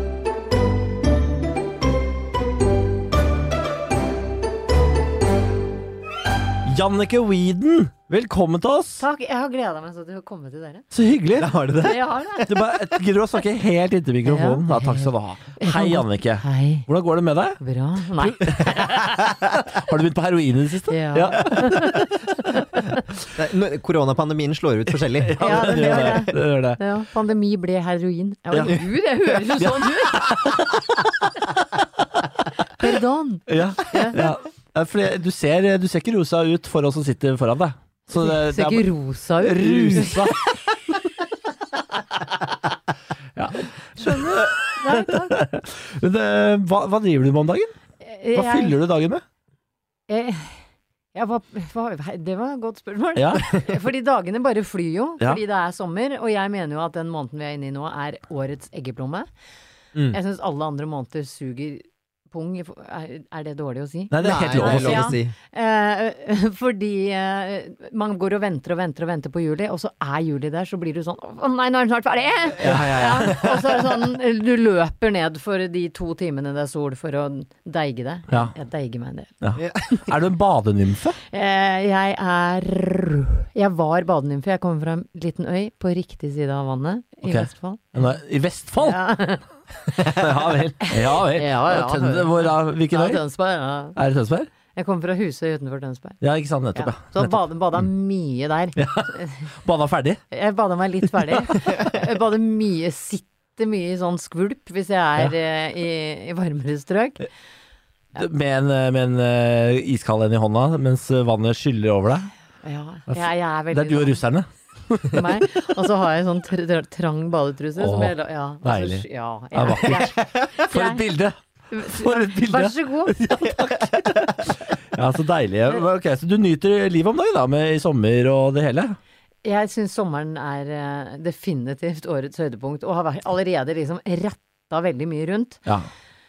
Jannicke Widen, velkommen til oss. Takk, jeg har gleda meg sånn til å komme til dere. Så hyggelig. har du det. Jeg har det. Du bare jeg gidder å snakke helt inntil mikrofonen. Ja, takk skal du ha. Hei, Jannicke. Hei. Hvordan går det med deg? Bra. Nei. Har du begynt på heroin i det siste? Ja. Nei, nå- Koronapandemien slår ut forskjellig. Ja, det gjør gjør det. det, gjør det. Ja, pandemi ble heroin. Ja, Ja. men Gud, jeg høres jo sånn ut! Pardon. Ja. Ja. Ja, fordi du, ser, du ser ikke rosa ut for oss som sitter foran deg. Så det, Ser ikke rosa ut. rusa. Skjønner. Nei, takk. Men det, hva, hva driver du med om dagen? Hva fyller du dagen med? Jeg, jeg var, hva- det var et godt spørsmål. Ja. Fordi dagene bare flyr jo, Ja. fordi det er sommer. Og jeg mener jo at den måneden vi er inne i nå, er årets eggeplomme. Mm. Jeg syns alle andre måneder suger pung. i for- Er er det dårlig å si? Nei, det er helt lov. nei, å si. ja. si. Eh, fordi eh, man går og venter og venter og venter på juli, og så er juli der, så blir du sånn Å nei, nå er den snart ferdig! Ja, ja, ja. Ja, og så er det sånn, du løper ned for de to timene det er sol for å deige det. Ja. Jeg deiger meg en del. Er du en badenymfe? Eh, jeg er Jeg var badenymfe. Jeg kommer fra en liten øy på riktig side av vannet Ok. i Vestfold. Nei, I Vestfold? Ja. Ja vel. Ja, vel. Ja, ja. Tønde, hvor, er- hvilken Ja, øy? Tønsberg. Ja. Er det Tønsberg? Jeg kommer fra Husøy utenfor Tønsberg. Ja, ikke sant. Nettopp, Mm. Ja. ja. Så bada, bada mye der. Bada ferdig? Jeg bader meg litt ferdig. Jeg bader mye, sitter mye i sånn skvulp hvis jeg er eh, i, i varmere strøk. Med en, med en eh, iskald en i hånda mens vannet skyller over deg. Ja, jeg, jeg er Det er veldig du og russerne. glad i meg. Og så har jeg en sånn tr tr trang badetruse. som Åh, jeg, la- ja, og så- deilig. Ja, er jeg, For et bilde! For et bilde! Vær så god. Ja, Så deilig. Ok, Så du nyter livet om dagen da, med i sommer og det hele? Jeg syns sommeren er eh, definitivt årets høydepunkt, og har vært- allerede liksom retta veldig mye rundt. Ja.